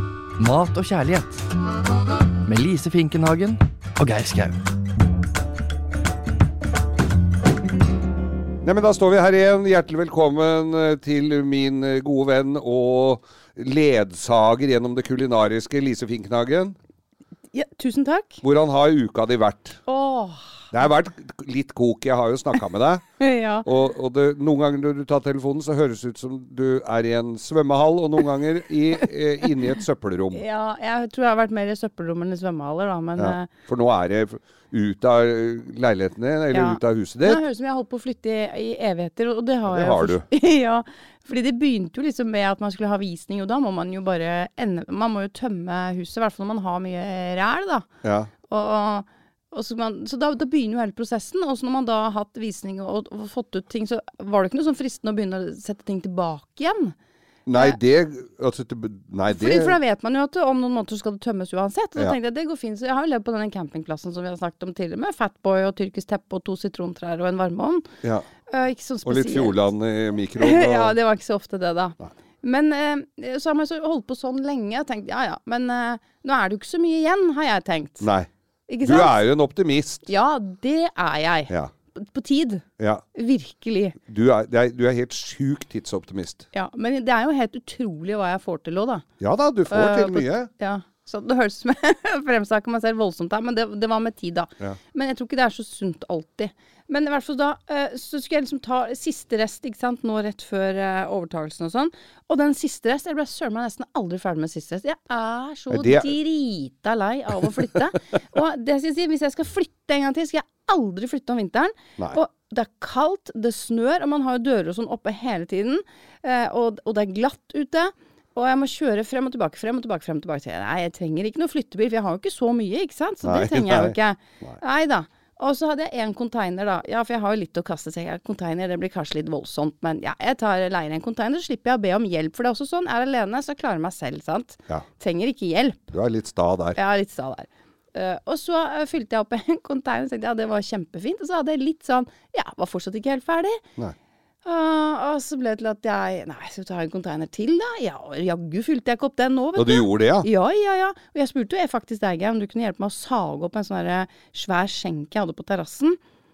Mat og kjærlighet. Med Lise Finkenhagen og Geir Skau. Nei, men Da står vi her igjen. Hjertelig velkommen eh, til min eh, gode venn og ledsager gjennom det kulinariske, Lise Finknagen. Ja, tusen takk. Hvordan har uka di vært? Åh, Det har vært litt kok. Jeg har jo snakka med deg. ja. Og, og det, noen ganger når du tar telefonen, så høres det ut som du er i en svømmehall, og noen ganger i, eh, inni et søppelrom. ja. Jeg tror jeg har vært mer i søppelrom enn i svømmehaller, da. Men eh, Ja, ja. for nå er det ut av eh, leiligheten din, eller Ja. ut av huset det ditt. høres ut som jeg har holdt på å flytte i, i evigheter, og det Ja, har det jeg jo har du. først- ja. Fordi det begynte jo liksom med at man skulle ha visning, og da må man jo bare ende Man må jo tømme huset, i hvert fall når man har mye ræl, da. Ja. Og, og, og så man, så da, da begynner jo hele prosessen. Og så når man da har hatt visning og, og fått ut ting, så var det ikke noe sånn fristende å begynne å sette ting tilbake igjen. Nei, det altså, det- Nei, Fordi, det for da vet man jo at om noen måneder så skal det tømmes uansett. Og da Ja. tenkte jeg det går fint. Så jeg har jo levd på denne campingplassen som vi har snakket om tidligere, med Fatboy og tyrkisk teppe og to sitrontrær og en varmeovn. ja. Eh, ikke sånn Og litt spesielt. Fjordland i mikroen. Og, ja, det var ikke så ofte det, da. Nei. Men eh, så har man så holdt på sånn lenge og tenkt ja ja, men eh, nå er det jo ikke så mye igjen, har jeg tenkt. Nei. Ikke Du sant? er jo en optimist. Ja, det er jeg. Ja. På, på tid. ja. Virkelig. Du, er, det er, du er helt sjukt tidsoptimist. Ja. Men det er jo helt utrolig hva jeg får til òg, da. Ja da, du får Eh, til på- mye. Ja, så det høres som jeg fremsnakker meg selv voldsomt her, men det, det var med tid, da. Ja. Men jeg tror ikke det er så sunt alltid. Men i hvert fall da, eh, så skulle jeg liksom ta siste rest, ikke sant, nå rett før eh, overtagelsen og sånn. Og den siste rest, jeg ble søren meg nesten aldri ferdig med siste rest. Jeg er så Nei, det er- drita lei av å flytte. og det skal jeg si, hvis jeg skal flytte en gang til, skal jeg aldri flytte om vinteren. Nei. Og det er kaldt, det snør, og man har jo dører og sånn oppe hele tiden. Eh, og, og det er glatt ute. Og jeg må kjøre frem og tilbake, frem og tilbake. frem og tilbake. Så jeg, Nei, jeg trenger ikke noe flyttebil, for jeg har jo ikke så mye, ikke sant? Så Nei, det trenger jeg jo nei. ikke. Nei da. Og så hadde jeg én container, da. Ja, for jeg har jo litt å kaste. Så jeg, container, det blir kanskje litt voldsomt, men ja, jeg tar leier en container, så slipper jeg å be om hjelp. For det er også sånn, er jeg alene, så klarer jeg meg selv, sant. Ja. Trenger ikke hjelp. Du er litt sta der. Ja, litt sta der. Eh, og så eh, fylte jeg opp en container og tenkte ja, det var kjempefint. Og så hadde jeg litt sånn Ja, var fortsatt ikke helt ferdig. Nei. Ah, og så ble det til at jeg Nei, skal vi ta en container til, da? Ja, og jaggu fylte jeg ikke opp den nå, Og vet du gjorde det, ja? Ja, ja, ja. Og jeg spurte jo jeg faktisk deg, Geir, om du kunne hjelpe meg å sage opp en sånn derre svær skjenk jeg hadde på terrassen.